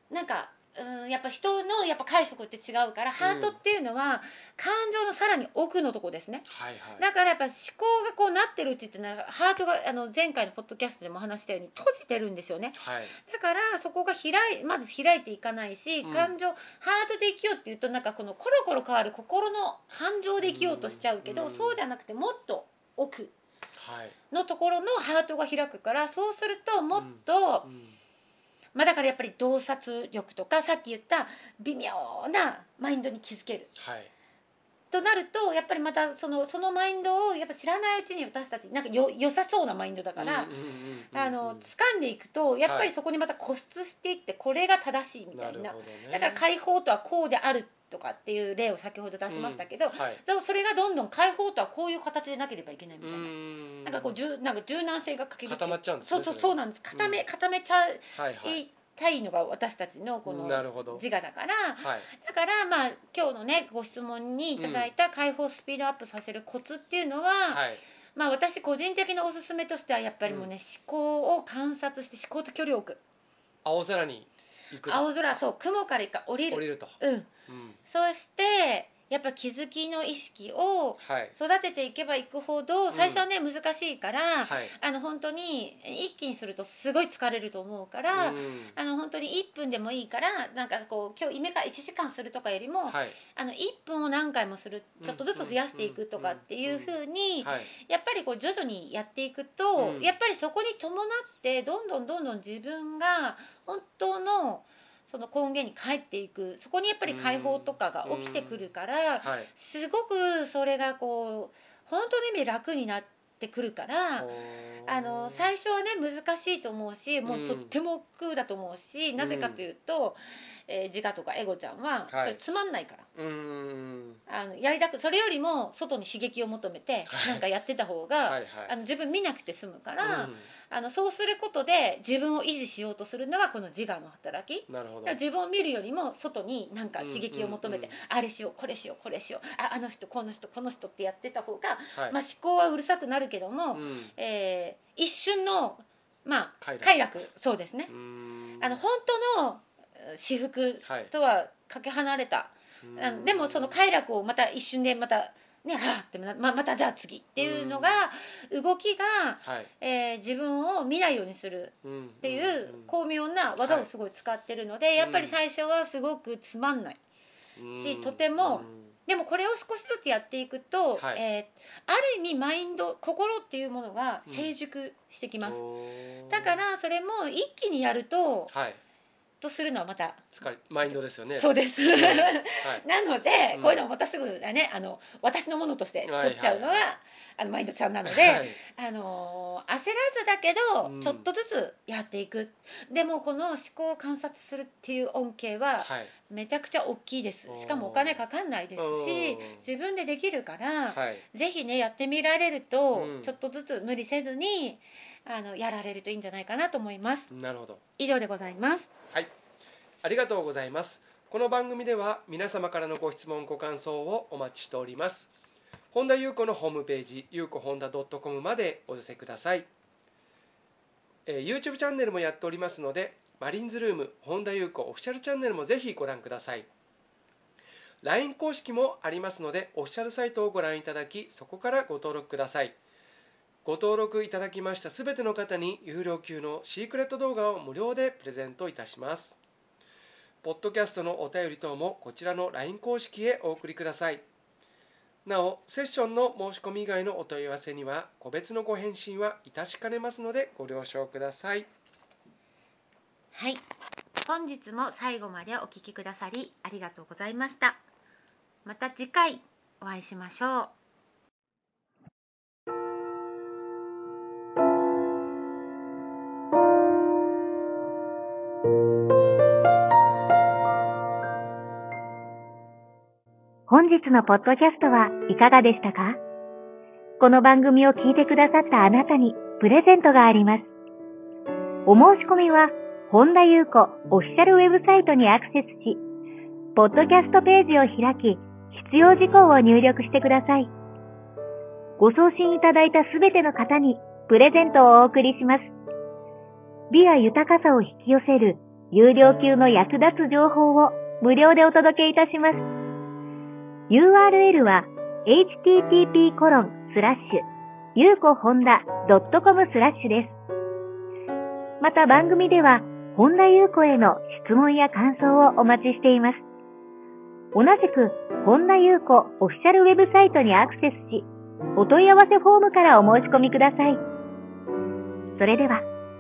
なんかうんやっぱ人のやっぱ解釈って違うから、ハートっていうのは感情のさらに奥のとこですねはいはいだからやっぱ思考がこうなってるうちってのはハートがあの前回のポッドキャストでも話したように閉じてるんですよねはいだからそこが開いまず開いていかないし、うん感情ハートで生きようっていうとなんかこのコロコロ変わる心の感情で生きようとしちゃうけど、うんそうではなくてもっと奥はいのところのハートが開くからそうするともっと、うんまあだからやっぱり洞察力とかさっき言った微妙なマインドに気づけるはいとなるとやっぱりまたそのそのマインドをやっぱ知らないうちに私たちなんかよ良さそうなマインドだから、うんうんうんうんうんあの掴んでいくとやっぱはりいそこにまた固執していってこれが正しいみたないるなほどねだから解放とはこうであるとかっていう例を先ほど出しましたけど、うんはいそうそれがどんどん解放とはこういう形でなければいけないみうたいな。んなんかこう柔なんか柔軟性が欠けるってい固まっちゃうんですそねうそうれそうなんです固め、固めちゃいはいはいたいのが私たちのこのなるほど自我だから、はいだからまあ今日のねご質問にいただいた解放スピードアップさせるコツっていうのは、はいまあ私個人的なおすすめとしてはやっぱりもうね、思考を観察して思考と距離を置く青空に行く青空そう雲から一回降りる降りるとうんうんそしてやっぱ気づきの意識をはい育てていけばいくほど最初はね、難しいから、はいあの本当に一気にするとすごい疲れると思うから、うんあの本当に1分でもいいからなんかこう今日夢から1時間するとかよりも、はいあの1分を何回もするちょっとずつ増やしていくとかっていう風にはいやっぱりこう徐々にやっていくと、うんやっぱりそこに伴ってどんどんどんどん自分が本当のその根源に帰っていくそこにやっぱり解放とかが起きてくるから、はいすごくそれがこう本当の意味で楽になってくるから。あの最初はね難しいと思うしもうとっても空だと思うし、なぜかというと、えー自我とかエゴちゃんはそはいれつまんないから、うーんあのやりたくそれよりも外に刺激を求めてはいなんかやってた方が、はいはいあの自分見なくて済むから、うあのそうすることで自分を維持しようとするのがこの自我の働き。んなるほどだから自分を見るよりも外になんか刺激を求めて、うんうんあれしようこれしようこれしようああの人この人この人ってやってた方が、はいまあ、思考はうるさくなるけども、うんえー一瞬の、ま快あ、快楽そうですねう、ーんあの本当のえー私服はいとはかけ離れた、あのでもその快楽をまた一瞬でまたねはあってなままたじゃあ次っていうのが動きが、はいえー自分を見ないようにするっっていう巧妙な技をすごい使ってるので、やっぱり最初はすごくつまんない。しとてもでもこれを少しずつやっていくと、はいえーある意味マインド心っていうものが成熟してきます、だからそれも一気にやるとはいとするのはまた、疲れマインドですよねそうです、うんはいなので、うんこういうのをまたすぐねあの私のものとして取っちゃうのが、はいはいはあのマインドちゃんなので、はいあのー焦らずだけど、うんちょっとずつやっていくでもこの思考を観察するっていう恩恵ははいめちゃくちゃ大きいですおーしかもお金かかんないですしうん自分でできるから、はいぜひねやってみられると、うんちょっとずつ無理せずにあのやられるといいんじゃないかなと思いますなるほど以上でございますありがとうございますこの番組では皆様からのご質問ご感想をお待ちしております本田裕子のホームページゆうこ本田 .com までお寄せください、えー YouTube チャンネルもやっておりますのでマリンズルーム本田裕子オフィシャルチャンネルもぜひご覧ください LINE 公式もありますのでオフィシャルサイトをご覧いただきそこからご登録くださいご登録いただきましたすべての方に有料級のシークレット動画を無料でプレゼントいたしますポッドキャストのお便り等もこちらの LINE 公式へお送りください。なお、セッションの申し込み以外のお問い合わせには、個別のご返信はいたしかねますので、ご了承ください。はい本日も最後までお聞きくださりありがとうございましたまた次回お会いしましょう本日のポッドキャストはいかがでしたかこの番組を聞いてくださったあなたにプレゼントがあります。お申し込みは、本田裕子オフィシャルウェブサイトにアクセスし、ポッドキャストページを開き、必要事項を入力してください。ご送信いただいたすべての方にプレゼントをお送りします。美や豊かさを引き寄せる有料級の役立つ情報を無料でお届けいたします。URL は http コロンスラッシュゆうこほんだ .com スラッシュです。また番組では、本田ゆうこへの質問や感想をお待ちしています。同じく、本田ゆうこオフィシャルウェブサイトにアクセスし、お問い合わせフォームからお申し込みください。それでは、